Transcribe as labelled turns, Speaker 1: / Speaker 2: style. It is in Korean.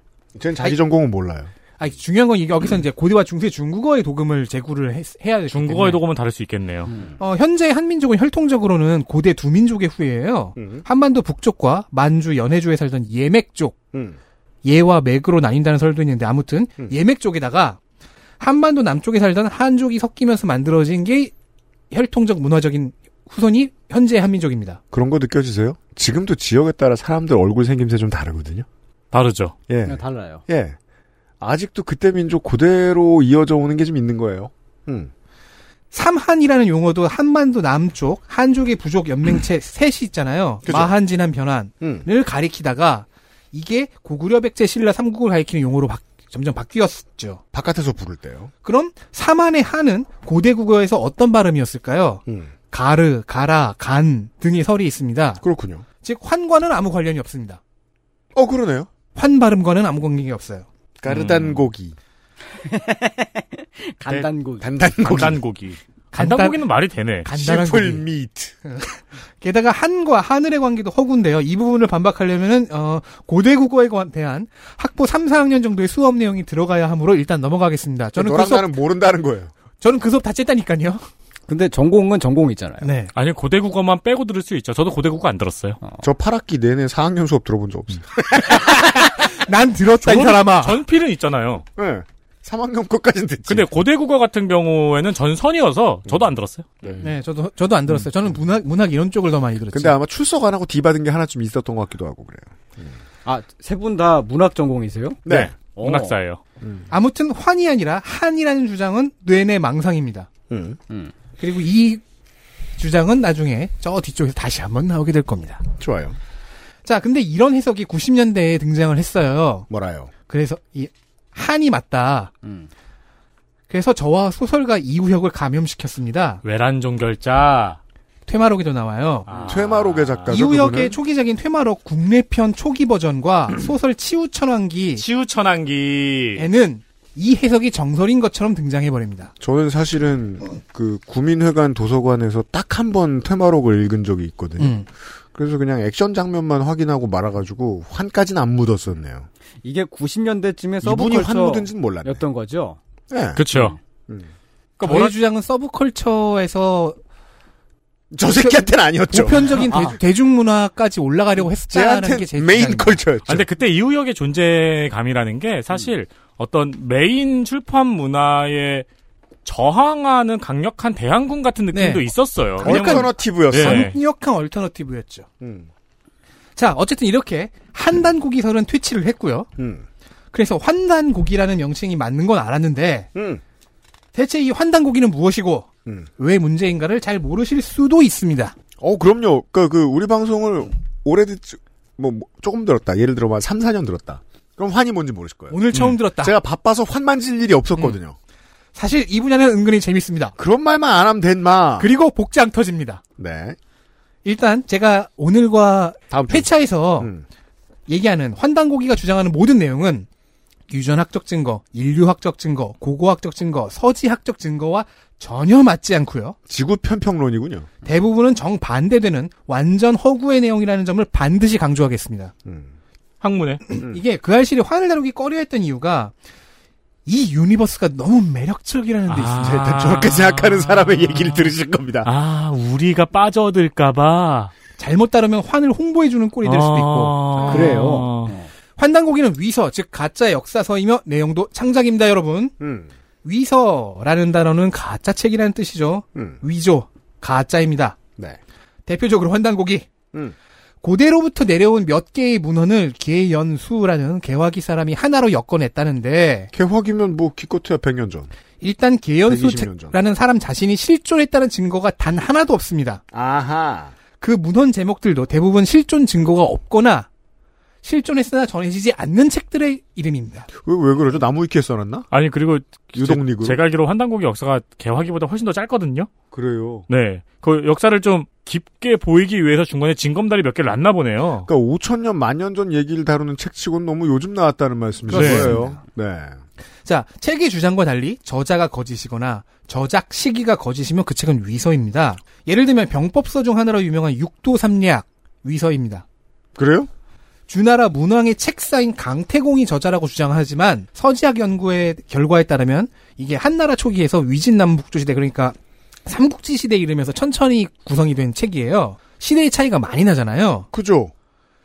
Speaker 1: 쟤는 자기 전공은 몰라요.
Speaker 2: 아 중요한 건 이게 여기서 이제 고대와 중세 중국어의 도금을 제구를 했- 해야 되기
Speaker 3: 중국어의
Speaker 2: 때문에.
Speaker 3: 도금은 다를 수 있겠네요.
Speaker 2: 어, 현재 한민족은 혈통적으로는 고대 두 민족의 후예예요. 한반도 북쪽과 만주 연해주에 살던 예맥 쪽, 예와 맥으로 나뉜다는 설도 있는데 아무튼 예맥 쪽에다가 한반도 남쪽에 살던 한족이 섞이면서 만들어진 게 혈통적 문화적인 후손이 현재 한민족입니다.
Speaker 1: 그런 거 느껴지세요? 지금도 지역에 따라 사람들 얼굴 생김새 좀 다르거든요.
Speaker 3: 다르죠.
Speaker 1: 예.
Speaker 2: 아.
Speaker 4: 달라요.
Speaker 1: 예. 아직도 그때 민족 그대로 이어져 오는 게 좀 있는 거예요. 음.
Speaker 2: 삼한이라는 용어도 한반도 남쪽 한족의 부족 연맹체 셋이 있잖아요. 마한진한 변한을
Speaker 1: 음.
Speaker 2: 가리키다가 이게 고구려 백제 신라 삼국을 가리키는 용어로 바- 점점 바뀌었죠.
Speaker 1: 바깥에서 부를 때요.
Speaker 2: 그럼 삼한의 한은 고대 국어에서 어떤 발음이었을까요? 가르, 가라, 간 등의 설이 있습니다.
Speaker 1: 그렇군요.
Speaker 2: 즉 환과는 아무 관련이 없습니다.
Speaker 1: 어 그러네요.
Speaker 2: 환 발음과는 아무 관계가 없어요.
Speaker 1: 까르단고기.
Speaker 4: 간단고기.
Speaker 1: 네. 간단고기.
Speaker 4: 아,
Speaker 3: 간단고기. 간단고기는 말이 되네.
Speaker 2: 간단한
Speaker 1: 시플
Speaker 2: 고기.
Speaker 1: 미트.
Speaker 2: 게다가 한과 하늘의 관계도 허구인데요. 이 부분을 반박하려면은 어, 고대 국어에 관- 대한 학부 3, 4학년 정도의 수업 내용이 들어가야 하므로 일단 넘어가겠습니다. 저는 그
Speaker 1: 너랑
Speaker 2: 수업
Speaker 1: 나는 모른다는 거예요.
Speaker 2: 저는 그 수업 다 쨌다니까요.
Speaker 4: 근데 전공은 전공이 있잖아요.
Speaker 2: 네.
Speaker 3: 아니 고대 국어만 빼고 들을 수 있죠. 저도 고대 국어 안 들었어요.
Speaker 1: 저 8학기 내내 4학년 수업 들어본 적 없어요.
Speaker 2: 난 들었다 이
Speaker 3: 저는
Speaker 2: 사람아.
Speaker 3: 전필은 있잖아요.
Speaker 1: 네. 3학년 것까지는 듣지.
Speaker 3: 근데 고대 국어 같은 경우에는 전선이어서 저도 안 들었어요.
Speaker 2: 네, 저도 저도 안 들었어요. 저는 문학 문학 이런 쪽을 더 많이 들었죠.
Speaker 1: 근데 아마 출석 안 하고 D 받은 게 하나쯤 있었던 것 같기도 하고 그래요.
Speaker 4: 아, 세 분 다 문학 전공이세요?
Speaker 1: 네.
Speaker 4: 어.
Speaker 3: 문학사예요.
Speaker 2: 아무튼 환이 아니라 한이라는 주장은 뇌내 망상입니다.
Speaker 1: 음.
Speaker 2: 그리고 이 주장은 나중에 저 뒤쪽에서 다시 한번 나오게 될 겁니다.
Speaker 1: 네. 좋아요.
Speaker 2: 자, 근데 이런 해석이 90년대에 등장을 했어요.
Speaker 1: 뭐라요?
Speaker 2: 그래서 이 한이 맞다. 그래서 저와 소설가 이우혁을 감염시켰습니다.
Speaker 3: 외란 종결자.
Speaker 2: 퇴마록에도 나와요.
Speaker 1: 퇴마록의 작가죠.
Speaker 2: 이우혁의
Speaker 1: 아, 그러니까 그분은? 음.
Speaker 2: 초기적인 퇴마록 국내편 초기 버전과 소설 치우천왕기 치우천왕기에는 이 해석이 정설인 것처럼 등장해 버립니다.
Speaker 1: 저는 사실은 그 구민회관 도서관에서 딱 한 번 테마록을 읽은 적이 있거든요.
Speaker 2: 음.
Speaker 1: 그래서 그냥 액션 장면만 확인하고 말아가지고 환까지는 안 묻었었네요.
Speaker 4: 이게 90년대쯤에
Speaker 1: 이분이 환 묻은지는 몰랐네.
Speaker 4: 서브컬처였던 거죠.
Speaker 1: 네.
Speaker 3: 그렇죠.
Speaker 2: 그러니까
Speaker 4: 뭐라-
Speaker 2: 저희 주장은 서브컬처에서
Speaker 1: 저 새끼한테는 그렇죠. 아니었죠.
Speaker 2: 보편적인 대,
Speaker 3: 아.
Speaker 2: 대중문화까지 올라가려고 했다는 게제
Speaker 1: 컬처였죠.
Speaker 3: 근데 그때 이우혁의 존재감이라는 게 사실
Speaker 1: 음.
Speaker 3: 어떤 메인 출판 문화에 저항하는 강력한 대항군 같은
Speaker 1: 네.
Speaker 3: 느낌도 있었어요. 그러니까 왜냐면- 예.
Speaker 2: 강력한 얼터너티브였죠.
Speaker 1: 음.
Speaker 2: 자, 어쨌든 이렇게 한단고기설은 퇴치를 했고요. 그래서 환단고기라는 명칭이 맞는 건 알았는데 대체 이 환단고기는 무엇이고 왜 문제인가를 잘 모르실 수도 있습니다.
Speaker 1: 어, 그럼요. 그, 그, 우리 방송을 오래됐지, 뭐, 뭐, 조금 들었다. 예를 들어, 뭐 한 3, 4년 들었다. 그럼 환이 뭔지 모르실 거예요.
Speaker 2: 오늘 처음 들었다.
Speaker 1: 제가 바빠서 환 만질 일이 없었거든요.
Speaker 2: 사실 이 분야는 은근히 재밌습니다.
Speaker 1: 그런 말만 안 하면 된 마.
Speaker 2: 그리고 복지 안 터집니다.
Speaker 1: 네.
Speaker 2: 일단 제가 오늘과 회차에서 얘기하는 환단고기가 주장하는 모든 내용은 유전학적 증거, 인류학적 증거, 고고학적 증거, 서지학적 증거와 전혀 맞지 않고요.
Speaker 1: 지구 편평론이군요.
Speaker 2: 대부분은 정반대되는 완전 허구의 내용이라는 점을 반드시 강조하겠습니다.
Speaker 3: 학문에
Speaker 2: 이게 그 알실이 환을 다루기 꺼려했던 이유가 이 유니버스가 너무 매력적이라는 데 있습니다.
Speaker 1: 일단 저렇게 생각하는 사람의 얘기를 들으실 겁니다.
Speaker 3: 아, 우리가 빠져들까봐.
Speaker 2: 잘못 따르면 환을 홍보해주는 꼴이 될 수도 있고.
Speaker 3: 아, 그래요?
Speaker 2: 환단고기는 위서, 즉, 가짜 역사서이며 내용도 창작입니다, 여러분.
Speaker 1: 음.
Speaker 2: 위서라는 단어는 가짜 책이라는 뜻이죠. 위조, 가짜입니다.
Speaker 1: 음. 네.
Speaker 2: 대표적으로 환단고기.
Speaker 1: 음.
Speaker 2: 고대로부터 내려온 몇 개의 문헌을 계연수라는 개화기 사람이 하나로 엮어냈다는데
Speaker 1: 개화기면 뭐 기껏해야 100년 전.
Speaker 2: 일단
Speaker 1: 120년 전.
Speaker 2: 계연수라는 사람 자신이 실존했다는 증거가 단 하나도 없습니다.
Speaker 1: 아하.
Speaker 2: 그 문헌 제목들도 대부분 실존 증거가 없거나 실존했으나 전해지지 않는 책들의 이름입니다.
Speaker 1: 왜, 왜 그러죠? 나무위키에 써놨나?
Speaker 3: 아니, 그리고.
Speaker 1: 유동리그로?
Speaker 3: 제, 가 알기로 환단고기 역사가 개화기보다 훨씬 더 짧거든요?
Speaker 1: 그래요.
Speaker 3: 네. 그 역사를 좀 깊게 보이기 위해서 중간에 징검다리 몇 개를 놨나 보네요.
Speaker 1: 그러니까 5천년 만년 전 얘기를 다루는 책치곤 너무 요즘 나왔다는 말씀이신
Speaker 3: 네.
Speaker 1: 거예요. 네.
Speaker 2: 자, 책의 주장과 달리 저자가 거짓이거나 저작 시기가 거짓이면 그 책은 위서입니다. 예를 들면 병법서 중 하나로 유명한 육도삼례학 위서입니다.
Speaker 1: 그래요?
Speaker 2: 주나라 문왕의 책사인 강태공이 저자라고 주장하지만 서지학 연구의 결과에 따르면 이게 한나라 초기에서 위진남북조 시대 그러니까 삼국지 시대 이름에서 천천히 구성이 된 책이에요. 시대의 차이가 많이 나잖아요.
Speaker 1: 그죠.